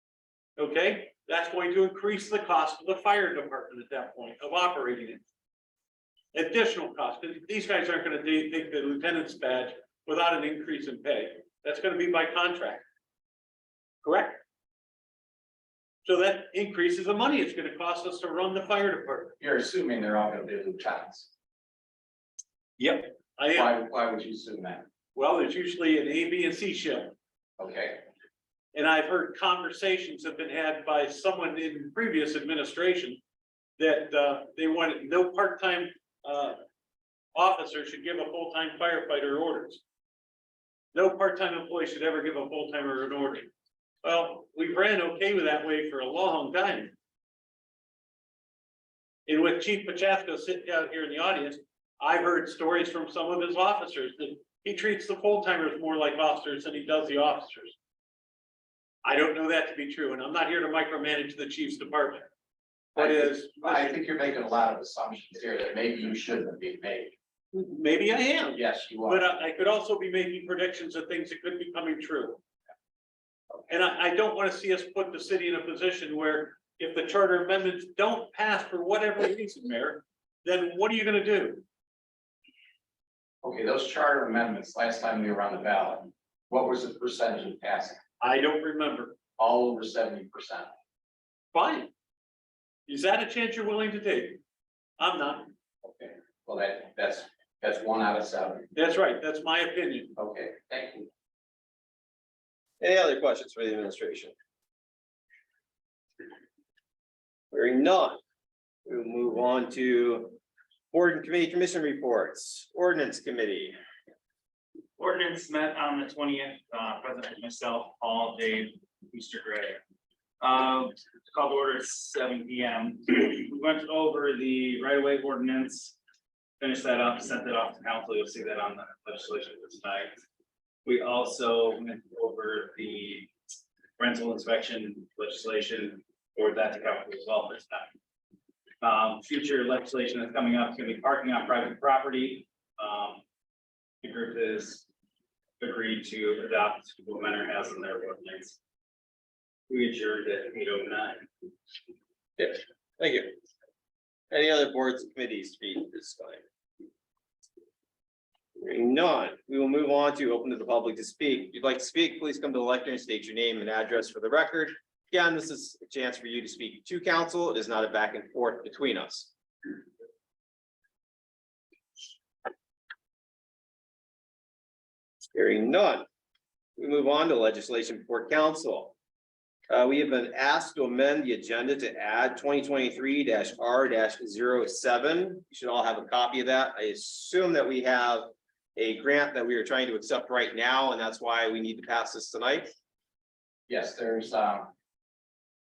Okay, that's going to increase the cost of the fire department at that point of operating it additional cost, 'cause these guys aren't gonna ta- take the lieutenant's badge without an increase in pay, that's gonna be by contract. Correct? So that increases the money it's gonna cost us to run the fire department. You're assuming they're all gonna be lieutenants. Yep. I am, Why, why would you assume that? well, there's usually an A, B, and C shift, Okay, and I've heard conversations have been had by someone in previous administration that, uh, they wanted, no part-time, uh, officer should give a full-time firefighter orders. No part-time employee should ever give a full-timer an order. Well, we ran okay with that way for a long time. And with Chief Pachaska sitting down here in the audience, I've heard stories from some of his officers that he treats the full-timers more like officers than he does the officers. I don't know that to be true, and I'm not here to micromanage the chief's department. What is? I think you're making a lot of assumptions here that maybe you shouldn't have been made. Maybe I am, Yes, you But uh, are. I, I could also be making predictions of things that could be coming true. And I, I don't wanna see us put the city in a position where if the charter amendments don't pass for whatever reason, Mayor, then what are you gonna do? Okay, those charter amendments, last time we were on the ballot, what was the percentage of passing? I don't remember. All over seventy percent. Fine. Is that a chance you're willing to take? I'm not. Okay, well, that, that's, that's one out of seven. That's right. That's my opinion. Okay, thank you. Any other questions for the administration? Hearing none. We'll move on to board and committee commission reports, ordinance committee. Ordinance met on the twentieth, uh, President, myself, all Dave, Mr. Gray. Uh, called order at seven P M. We went over the right of way ordinance. Finished that up, sent that off to council. You'll see that on the legislation for tonight. We also went over the rental inspection legislation or that to council as well this time. Um, future legislation that's coming up is gonna be parking on private property. Um, the group is agreed to adopt what Mentor has in their ordinance. We adjourned at eight oh nine. Thank you. Any other boards and committees to be discussed? Hearing none, we will move on to open to the public to speak. If you'd like to speak, please come to the lectern, state your name and address for the record. Again, this is a chance for you to speak to council. It is not a back and forth between us. Hearing none, we move on to legislation before council. Uh, we have been asked to amend the agenda to add twenty twenty-three R 7 You should all have a copy of that. I assume that we have a grant that we are trying to accept right now, and that's why we need to pass this tonight. Yes, there's, um.